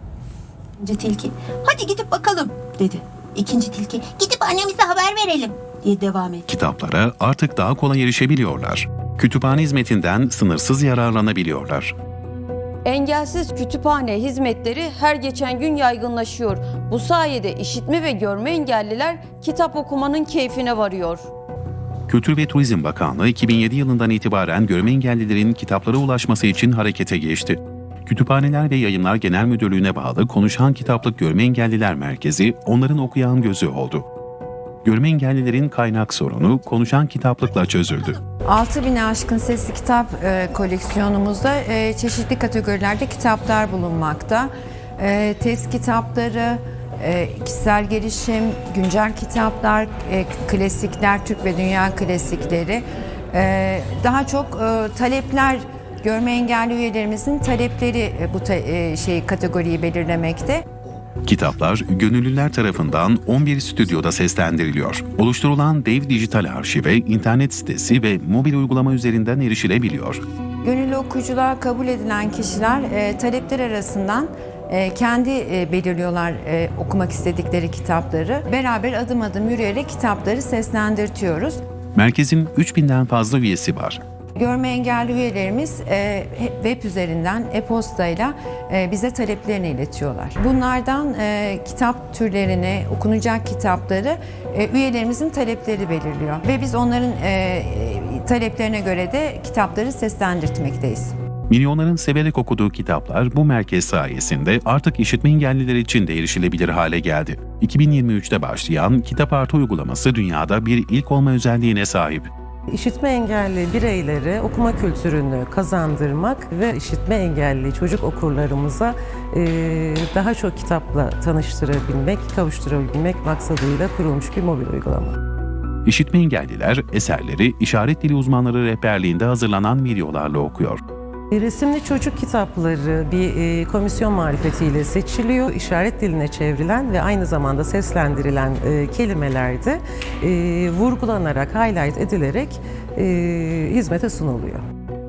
İkinci tilki hadi gidip bakalım dedi. İkinci tilki gidip annemize haber verelim diye devam etti. kitaplara artık daha kolay erişebiliyorlar. Kütüphane hizmetinden sınırsız yararlanabiliyorlar. Engelsiz kütüphane hizmetleri her geçen gün yaygınlaşıyor. Bu sayede işitme ve görme engelliler kitap okumanın keyfine varıyor. Kültür ve Turizm Bakanlığı 2007 yılından itibaren görme engellilerin kitaplara ulaşması için harekete geçti. Kütüphaneler ve Yayınlar Genel Müdürlüğü'ne bağlı Konuşan Kitaplık Görme Engelliler Merkezi onların okuyan gözü oldu. Görme engellilerin kaynak sorunu konuşan kitaplıkla çözüldü. 6000'e aşkın sesli kitap e, koleksiyonumuzda e, çeşitli kategorilerde kitaplar bulunmakta. E, test kitapları, e, kişisel gelişim, güncel kitaplar, e, klasikler, Türk ve dünya klasikleri. E, daha çok e, talepler, görme engelli üyelerimizin talepleri e, bu ta- e, şey kategoriyi belirlemekte. Kitaplar gönüllüler tarafından 11 stüdyoda seslendiriliyor. Oluşturulan dev dijital arşive internet sitesi ve mobil uygulama üzerinden erişilebiliyor. Gönüllü okuyuculuğa kabul edilen kişiler e, talepler arasından e, kendi e, belirliyorlar e, okumak istedikleri kitapları. Beraber adım adım yürüyerek kitapları seslendirtiyoruz. Merkezin 3000'den fazla üyesi var. Görme engelli üyelerimiz e, web üzerinden e-postayla e, bize taleplerini iletiyorlar. Bunlardan e, kitap türlerini, okunacak kitapları e, üyelerimizin talepleri belirliyor. Ve biz onların taleplerine göre de kitapları seslendirtmekteyiz. Milyonların severek okuduğu kitaplar bu merkez sayesinde artık işitme engelliler için de erişilebilir hale geldi. 2023'te başlayan Kitap Artı uygulaması dünyada bir ilk olma özelliğine sahip. İşitme engelli bireylere okuma kültürünü kazandırmak ve işitme engelli çocuk okurlarımıza daha çok kitapla tanıştırabilmek, kavuşturabilmek maksadıyla kurulmuş bir mobil uygulama. İşitme engelliler eserleri işaret dili uzmanları rehberliğinde hazırlanan videolarla okuyor. E, Resimli çocuk kitapları bir e, komisyon marifetiyle seçiliyor. İşaret diline çevrilen ve aynı zamanda seslendirilen e, kelimeler de e, vurgulanarak, highlight edilerek hizmete sunuluyor.